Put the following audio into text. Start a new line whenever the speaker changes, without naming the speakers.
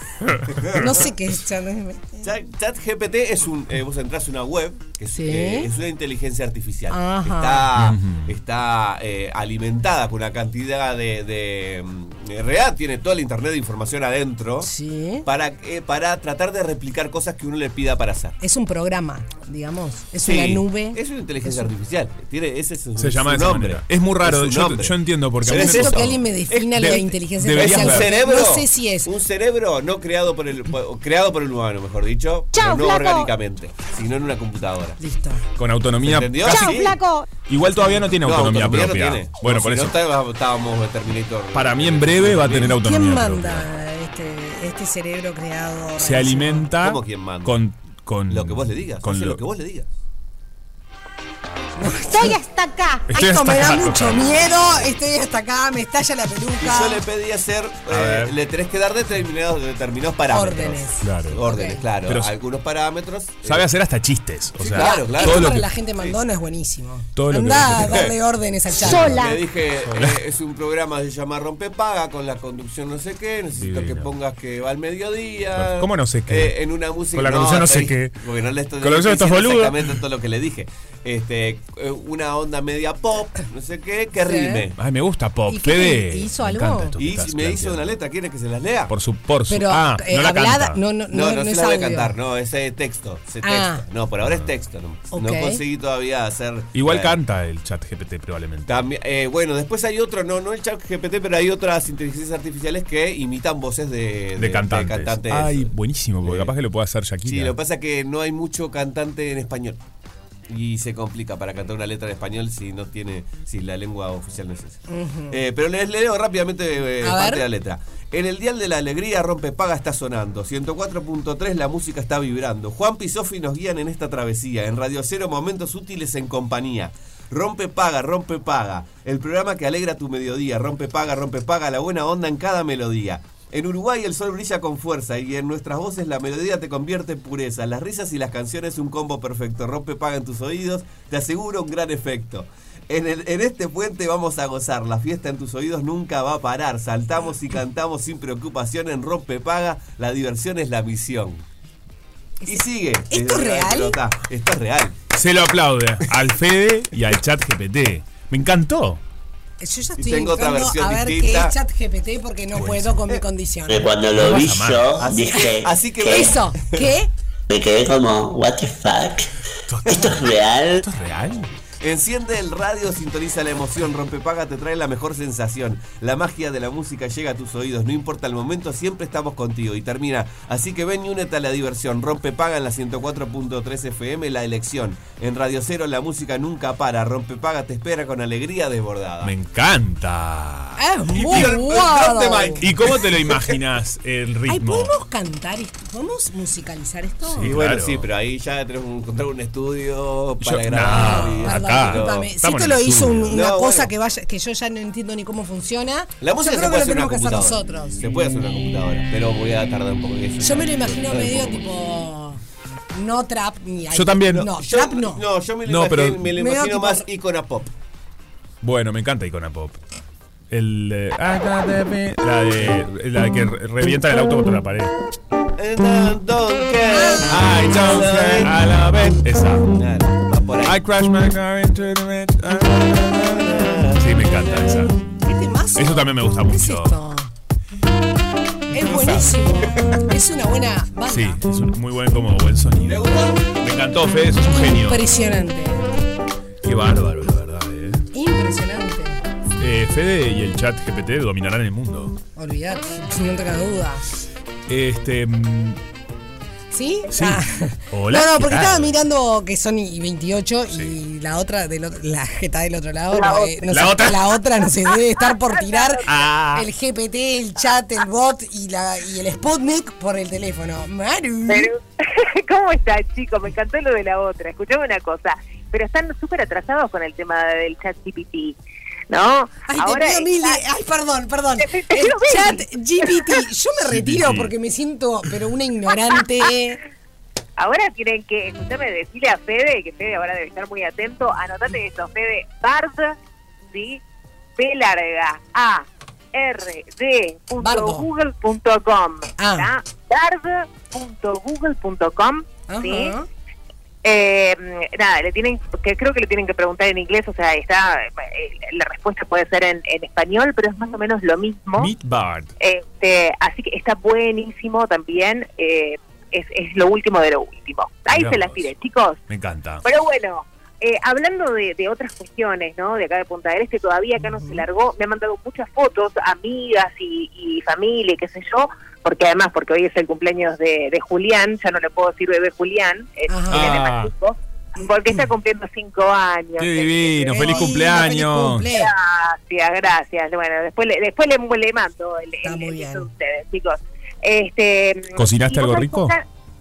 no sé qué es chat.
Chat, chat GPT es un. eh, vos entras a una web, que es,
Sí.
eh, es una inteligencia artificial.
Ajá.
Está, está eh, alimentada con una cantidad de. de, mm, en realidad tiene todo el internet de información adentro.
Sí.
Para, eh, para tratar de replicar cosas que uno le pida para hacer.
Es un programa, digamos. Es
Sí,
una nube.
Es una inteligencia artificial. Tiene, ese es su,
Se llama
su
de esa
nombre.
manera. Es muy raro,
su
yo-
nombre.
yo entiendo porque a
Pero
mí
es
me
Necesito
eso.
que alguien me defina
Es-
lo
de-
de inteligencia
deberías
Es un
Gracias.
artificial.
cerebro.
No sé si es.
Un cerebro no creado por el po- creado por el humano, mejor dicho, pero
Chau,
no
flaco.
orgánicamente, sino en una computadora.
Listo.
Con autonomía.
¿Entendió?
casi-
Chao,
Sí.
flaco.
Igual todavía no tiene
No,
autonomía,
no
propia.
tiene.
Bueno,
Si
por
no
eso.
está- estábamos en Terminator.
Para mí en breve va a tener autonomía.
¿Quién
propia.
manda este, este cerebro creado?
Se alimenta
¿Cómo quién manda?
con con
lo que vos le digas,
Con
hace lo que vos le digas.
Estoy hasta acá.
Estoy
Esto me da
hasta acá.
mucho miedo. Estoy hasta acá, me estalla la
Y
peluca.
yo le pedí hacer,
A
eh,
ver.
le tenés que dar determinados, determinados parámetros.
Órdenes.
Claro.
Órdenes, claro.
Pero-
algunos parámetros. eh,
Sabe hacer hasta chistes. O
Sí,
sea,
claro, claro.
todo
Esto
lo
para
que.
la gente mandona es buenísimo.
Todo lo que
Andá
vos
a darle órdenes al chat.
Sola.
Le dije, eh, es un programa de llamar rompepaga con la conducción no sé qué, necesito
Divino.
que pongas que va al mediodía.
¿Cómo no sé qué?
Eh, en una música.
Con la conducción no sé
estoy-
qué.
Porque no le estoy
Con la conducción
diciendo
estás boludo.
exactamente todo lo que le dije. Este, eh, una onda media pop, no sé qué, que rime.
Ay, me gusta Pop.
¿Y qué
Fede.
te hizo
me
algo?
encanta esto que
Y
estás
me hizo
planteando.
una letra, ¿quieren que se las lea?
Por su. Por su
Pero
ah,
eh,
no la
hablada,
canta.
no, no,
No, no, se
es
la voy a
audio.
cantar, no, ese es texto, ese
Ah.
texto. No, por ahora es texto, no, no
Ok.
conseguí todavía hacer...
Igual
eh,
canta el chat GPT probablemente.
También, eh, bueno, después hay otro, no, no el chat GPT, pero hay otras inteligencias artificiales que imitan voces de, de-
De cantantes.
de cantantes.
Ay, buenísimo, porque
Sí.
capaz que lo puede hacer Shakira.
Sí, lo que pasa es que no hay mucho cantante en español. Y se complica para cantar una letra en español si no tiene, si la lengua oficial no es esa. Eh, pero les leo rápidamente eh,
A
parte
ver.
de la letra. En el dial de la alegría rompe paga está sonando. 104.3 la música está vibrando. Juan Pisofi nos guían en esta travesía. En Radio Cero momentos útiles en compañía. Rompe paga, rompe paga. El programa que alegra tu mediodía. Rompe paga, rompe paga. La buena onda en cada melodía. En Uruguay el sol brilla con fuerza y en nuestras voces la melodía te convierte en pureza. Las risas y las canciones un combo perfecto. Rompe paga en tus oídos, te aseguro un gran efecto. En, el- en este puente vamos a gozar, la fiesta en tus oídos nunca va a parar. Saltamos y cantamos sin preocupación en Rompe Paga, la diversión es la misión. Y sigue.
¿Esto es real?
Está, esto es real.
Se lo aplaude al Fede y al chat GPT. Me encantó.
Yo ya
Y
estoy
tengo otra
entrando
versión
a ver
distinta.
qué es chat GPT porque no puedo con mi condición.
cuando
No
lo vi
pasa
yo,
Así-
dije,
así que-
¿qué?
Eso, ¿qué?
me quedé como, what the fuck? ¿Esto es real?
¿Esto es real?
Enciende el radio, sintoniza la emoción, Rompepaga te trae la mejor sensación. La magia de la música llega a tus oídos, no importa el momento, siempre estamos contigo. Y termina, así que ven y únete a la diversión. Rompepaga en la 104.3 FM, la elección. En Radio Cero la música nunca para, Rompepaga te espera con alegría desbordada.
Me encanta.
Es muy
mira,
guau.
drop de mic.
¿Y cómo te lo imaginas
Ay,
el ritmo?
¿podemos cantar esto? ¿Podemos musicalizar esto?
Sí.
Y bueno,
claro.
sí, pero ahí ya tenemos que encontrar un
Yo-
estudio para grabar.
no,
y-
acá.
Perdón,
pero-
discúlpame. Si
estamos
esto
en el
lo hizo un-
estudio.
una
No,
cosa
bueno.
que vaya, que yo ya no entiendo ni cómo funciona,
La música
yo
se
creo que
puede
lo
hacer en
tenemos
una
que hacer
computadora.
nosotros.
Se puede hacer en una computadora, pero voy a tardar un poco. eso
Yo me lo
tarda-
imagino
tarda un
medio
poco.
tipo. No trap ni
Yo también.
No,
No,
trap no.
yo me lo,
No,
imagino,
pero-
me lo
Medio
imagino
tipo-
más icona pop.
Bueno, me encanta Icona Pop. El. eh, la de. La que re- revienta el auto contra la pared.
And I don't care.
Ay, chau, I love it. Esa.
Claro, más por ahí.
I crashed my car into the mat- ah, ah, ah. Sí, me encanta esa. Eso también me gusta mucho.
Es buenísimo. Es una buena banda.
Sí, es un muy buen como buen sonido. Me encantó, Fede, sos un genio.
Impresionante.
Qué bárbaro, la verdad, eh.
Impresionante.
Eh, Fede y el chat GPT dominarán el mundo.
Olvidate, sin otra duda.
Este. mm,
¿Sí?
Sí.
Ah.
Hola,
no, no,
¿qué
porque
tal?
estaba mirando que son y 28 y la otra, del otro- la jeta del otro lado.
La
no,
otra.
eh, no
La
sé,
otra.
la otra, no sé, debe estar por tirar
Ah.
el GPT, el chat, el bot y, la, y el Sputnik por el teléfono. Maru.
Pero- ¿Cómo estás, chicos? Me encantó lo de la otra. Escuchame una cosa. Pero están súper atrasados con el tema del chat GPT, ¿no?
Ay, te pido mil de- ay, perdón, perdón. El chat GPT. Yo me retiro
GPT.
porque me siento, pero una ignorante.
Ahora tienen que, escúchame, decirle a Fede, que Fede ahora debe estar muy atento, anotate esto, Fede, Bard, ¿sí? B larga, A, R, D, punto
Bardo.
Google punto com,
Ah.
¿tá? Bard punto Google punto com, ¿sí?
Ajá.
Eh, nada, le tienen que creo que le tienen que preguntar en inglés, o sea, está eh, la respuesta puede ser en, en español, pero es más o menos lo mismo.
Meet Bard.
Este, así que está buenísimo también. eh, es, es lo último de lo último. Ahí
Mirá
se las
vos.
tiré, chicos.
Me encanta.
Pero bueno, eh, hablando de, de otras cuestiones, ¿no? De acá de Punta del Este, todavía acá no se largó. Me han mandado muchas fotos, amigas y, y familia, y qué sé yo. Porque además, porque hoy es el cumpleaños de, de Julián, ya no le puedo decir bebé Julián, es
Ajá. Ah.
Julián Emancipo, porque está cumpliendo cinco años.
Qué divino, feliz
Divino,
cumpleaños.
Gracias, gracias. Bueno, después le, después le, le mando el, el- el beso a ustedes, chicos. Este,
¿Cocinaste
y
algo
vos sabés
rico?
que acá-